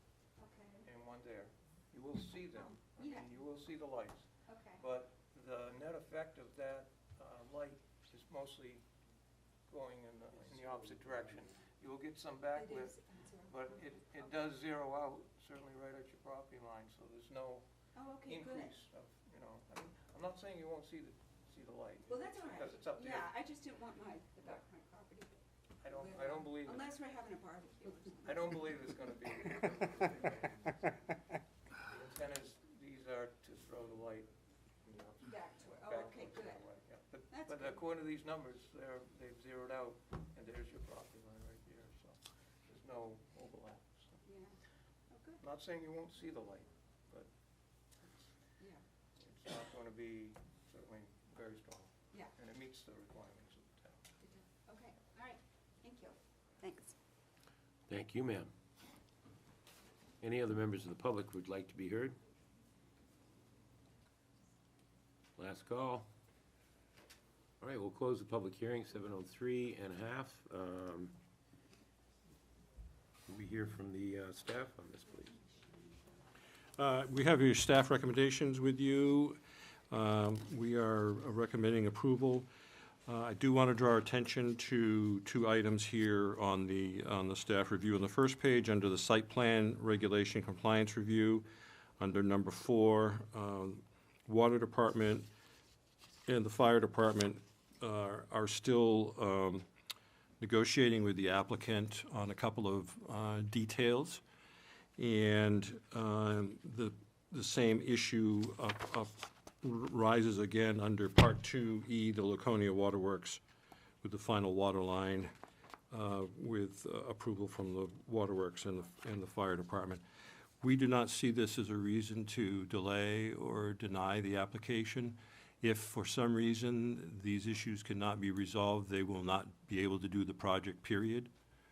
Okay, and one there. You will see them. I mean, Yeah. You will see the lights. okay. But the net effect of that uh, light is mostly going in the, in the opposite direction. You will get some It backlit, is- it's all right. but it, it does zero out certainly right at your property line, so there's no Oh, okay, good. increase of, you know, I mean, I'm not saying you won't see the, see the light. Well, that's all right. Because it's up to you. Yeah, I just didn't want my, the back of my property. I don't, I don't believe, it- Unless we're having a barbecue or something. I don't believe it's gonna be. The intent is, these are to throw the light in the opposite Back to it, oh, back okay, towards good. that way, yeah. But- That's But good. according to these numbers, they're, they've zeroed out, and there's your property line right there, so there's no overlap. so. Yeah, oh, good, I'm Not saying you won't see the light, but yeah, it's not gonna be certainly very strong, yeah, and it meets the requirements of the town. good job. okay, all right, thank you. Thanks. Thank you, ma'am. Any other members of the public who'd like to be heard? Last call. All right, we'll close the public hearing, 7:03 and a half. Um, Can we hear from the uh, staff on this, please? Uh, We have your staff recommendations with you. Um, We are recommending approval. Uh, I do want to draw our attention to two items here on the, on the staff review. On the first page, under the site plan regulation compliance review, under number four, um, water department and the fire department uh, are still um, negotiating with the applicant on a couple of uh, details. And um, the, the same issue up, up rises again under Part 2E, the Laconia Waterworks, with the final water line, uh, with uh, approval from the waterworks and the, and the fire department. We do not see this as a reason to delay or deny the application. If for some reason these issues cannot be resolved, they will not be able to do the project, period.